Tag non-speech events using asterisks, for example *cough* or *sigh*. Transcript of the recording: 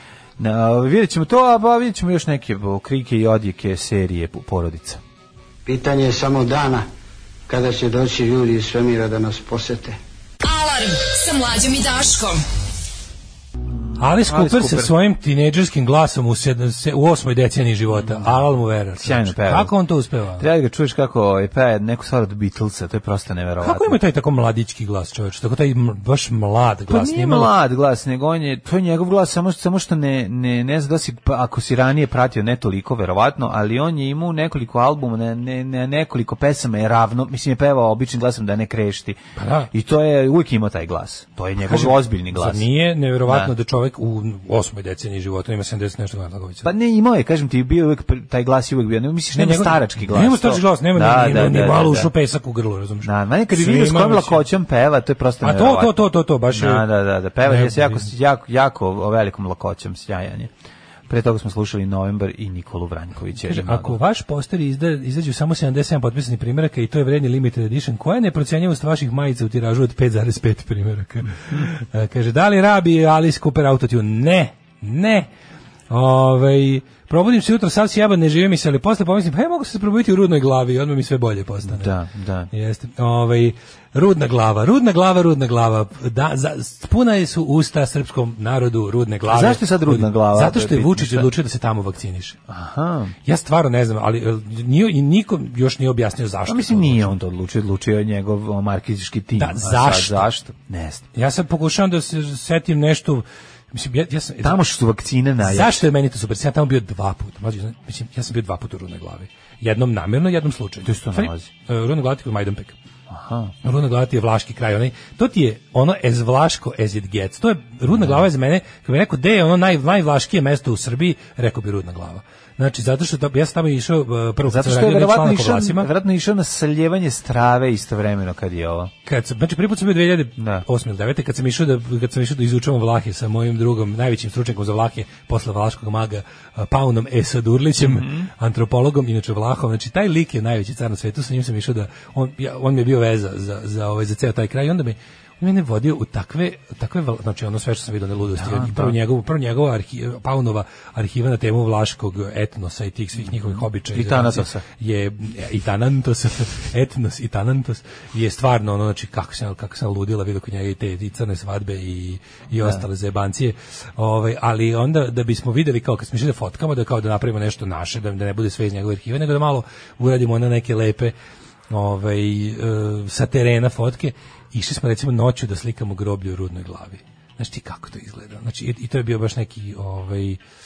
Na, vidjet ćemo to, a ba, vidjet ćemo još neke bo, krike i odjeke serije po- porodica. Pitanje je samo dana kada će doći ljudi iz svemira da nas posete. Alarm sa mlađom i Daškom. Alice Cooper, Cooper. sa svojim tinejdžerskim glasom u, sedam, se, u osmoj deceniji života. Alal mu vera. Sjajno Mm. Znači, peva. Kako on to uspeva? Treba ga čuješ kako ovaj, peje neku stvar od Beatlesa, to je prosto neverovatno. Kako ima taj tako mladićki glas čovječ? Tako taj m- baš mlad Pa glas. nije nije malo- mlad glas, nego on je, to je njegov glas, samo, samo što ne, ne, ne znam da si, pa ako si ranije pratio, ne toliko, verovatno, ali on je imao nekoliko albuma, ne, ne, ne, nekoliko pesama je ravno, mislim je pevao običnim glasom da ne krešti. Pa da. I to je, uvijek imao taj glas. To je njegov Kažem, ozbiljni glas. Zar nije nevjerovatno Da. da čovjek u osmoj deceniji života ima 70 nešto godina tako već? Pa ne, imao je, kažem ti, bio je uvijek, pr- taj glas je uvijek bio, ne misliš, nema njegov- starački glas. Nema to. starački glas, nema Da, ni, da, ni, da, ni malo da, ušao da. pesak u grlo, razumiješ? Da, meni kad bi Sve vidio s ima, kojom mislim. lakoćom peva, to je prosto A to, neverovatno. to, to, to, to, baš je- Da, da, da, da peva Ne, je se jako, vidim. jako, jako velikom lakoćom, sjajan je. Pre toga smo slušali Novembar i Nikolu Vranjkovića. Kaže, Jer je ako mnogo- vaš poster izda, izađu samo 77 potpisanih primjeraka i to je vredni limited edition, koja je neprocenjivost vaših majica u tiražu od 5,5 *laughs* primjeraka? E, Kaže, da li rabi Alice Cooper autotune? Ne, ne. Ovaj probudim se jutro sav sjeban, ne živim mi se, ali posle pomislim, pa ja mogu se probuditi u rudnoj glavi i odmah mi sve bolje postane. Da, da. Jeste. Ovaj rudna glava, rudna glava, rudna glava. Da, za, puna je su usta srpskom narodu rudne glave. A zašto je sad rudna glava? Zato što To je je pitanje. Vučić Šta? odlučio da se tamo vakciniše. Aha. Ja stvarno ne znam, ali e, nije i niko još nije objasnio zašto. A Pa mislim nije on to odlučio, odlučio je njegov o, marketinški tim. Da, A sad zašto? zašto? Ne znam. Ja sam pokušavam da se setim nešto Mislim, ja, ja sam, Tamo što su vakcine najjače. Zašto je meni to super? Ja sam tamo bio dva puta. Mlađi, zna- mislim, ja sam bio dva puta u Rudnoj glavi. Jednom namjerno, jednom slučajno. Gde se to U stvari, nalazi? e, Rudna glava ti je kod Majdanpeka. Aha. Rudna glava ti je vlaški kraj. Onaj, to ti je ono as vlaško as it gets. To je Rudna glava je za mene, kad mi rekao gde je ono naj, najvlaškije mesto u Srbiji, rekao bi Rudna glava. Znači, zato što da, ja sam tamo išao e, prvo kad Zato sam što je radio onaj verovatno članak o išao, vlasima. verovatno išao na saljevanje strave istovremeno kad je ovo. Kad sam, znači prvi put sam bio 2008 ili 9 kad sam išao da kad sam išao da izučavam Vlahe sa mojim drugom najvećim stručnjakom za Vlahe posle Vlaškog maga a, Paunom Esadurlićem, antropologom inače Vlahom. Znači taj lik je najveći car na svetu, sa njim sam išao da on ja, on mi je bio veza za za ovaj za ceo taj kraj i onda me on mene vodio u takve takve val- znači ono sve što sam vidio na ludosti i prvo njegovu prvo njegova arhi, Paunova arhiva na temu vlaškog etnosa i tih svih njihovih običaja I Thanatosa. je i Tanantos, *laughs* etnos i Tanantos je stvarno ono znači kako sam kako sam ludila vidio kod njega i te i crne svadbe i i ostale zebancije. Ovaj ali onda da bismo videli kao kad smo išli da fotkamo da kao da napravimo nešto naše da, da ne bude sve iz njegove arhive nego da malo uradimo na neke lepe ovaj e, sa terena fotke išli smo recimo noću da slikamo groblje u rudnoj glavi. Znači ti kako to izgleda. Znači i, i to je bio baš neki ovaj e,